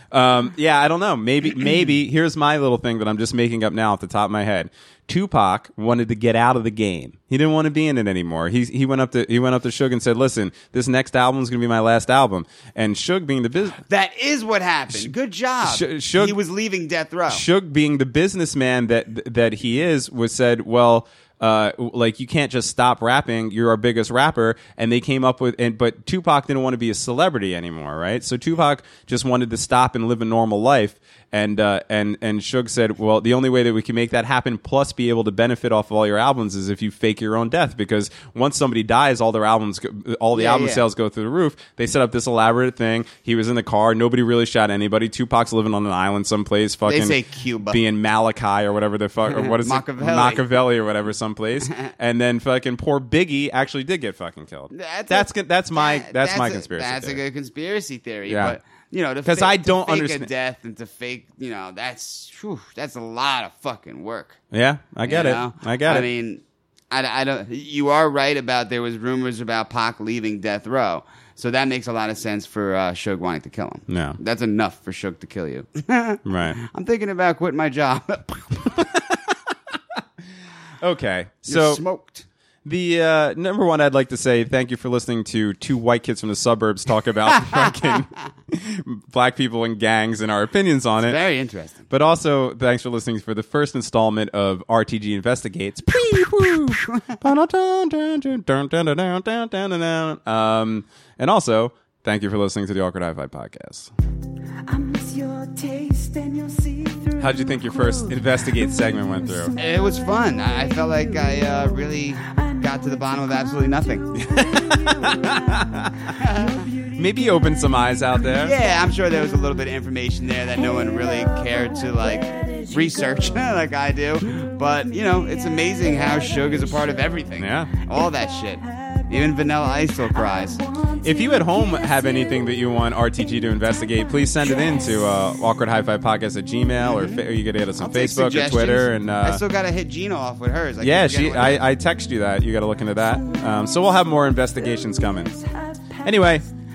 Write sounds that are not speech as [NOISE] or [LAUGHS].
Um, yeah, I don't know. Maybe, maybe [CLEARS THROAT] here's my little thing that I'm just making up now off the top of my head. Tupac wanted to get out of the game. He didn't want to be in it anymore. He he went up to he went up to Suge and said, "Listen, this next album's going to be my last album." And Suge being the business. That is what happened. Good job. Sh- should- he was leaving death row. Suge being the businessman that that he is was said, well, uh, like you can't just stop rapping. You're our biggest rapper, and they came up with and but Tupac didn't want to be a celebrity anymore, right? So Tupac just wanted to stop and live a normal life, and uh, and and Suge said, well, the only way that we can make that happen, plus be able to benefit off of all your albums, is if you fake your own death, because once somebody dies, all their albums, go, all the Yeah, album yeah. sales go through the roof. They set up this elaborate thing. He was in the car. Nobody really shot anybody. Tupac's living on an island someplace. Fucking fucking They say Cuba. being Malachi or whatever the fuck or what is Machiavelli. it Machiavelli or whatever [LAUGHS] someplace, and then fucking poor Biggie actually did get fucking killed. That's a- that's good- that's my that- that's, my a- conspiracy. That's theory. a good conspiracy theory. Yeah. But you know, to 'Cause fake- I to don't fake understand- a death and to fake, you know, that's whew, that's a lot of fucking work. Yeah, I get you it. know? I get it. I mean, I, I don't. You are right about there was rumors about Pac leaving death row, so that makes a lot of sense for uh, Suge wanting to kill him. No. that's enough for Suge to kill you. [LAUGHS] right. I'm thinking about quitting my job. [LAUGHS] Okay. so So smoked. the uh, number one, I'd like to say thank you for listening to two white kids from the suburbs talk about [LAUGHS] fucking [LAUGHS] black people and gangs and our opinions on it. Very interesting. But also, thanks for listening for the first installment of RTG Investigates. um, and also, thank you for listening to the Awkward Hi-Fi podcast. I miss your taste and your see-through. How'd you think your first Investigate segment went through? It was fun. I I felt like I uh, really got to the bottom of absolutely nothing. Maybe you opened some eyes out there. Yeah, I'm sure there was a little bit of information there that no one really cared to like research [LAUGHS] like I do. But you know, it's amazing how Suge is a part of everything. Yeah. all that shit. Even Vanilla Ice still cries. If you at home have anything that you want RTG to investigate, please send it in to uh, awkward hi fi podcast at Gmail or, fa- or you can hit us on Take Facebook or suggestions. Twitter. And uh, I still gotta hit Gina off with hers. I keep Yeah, forgetting she. what her- I, I text you that. You got to look into that. Um, so we'll have more investigations coming. Anyway,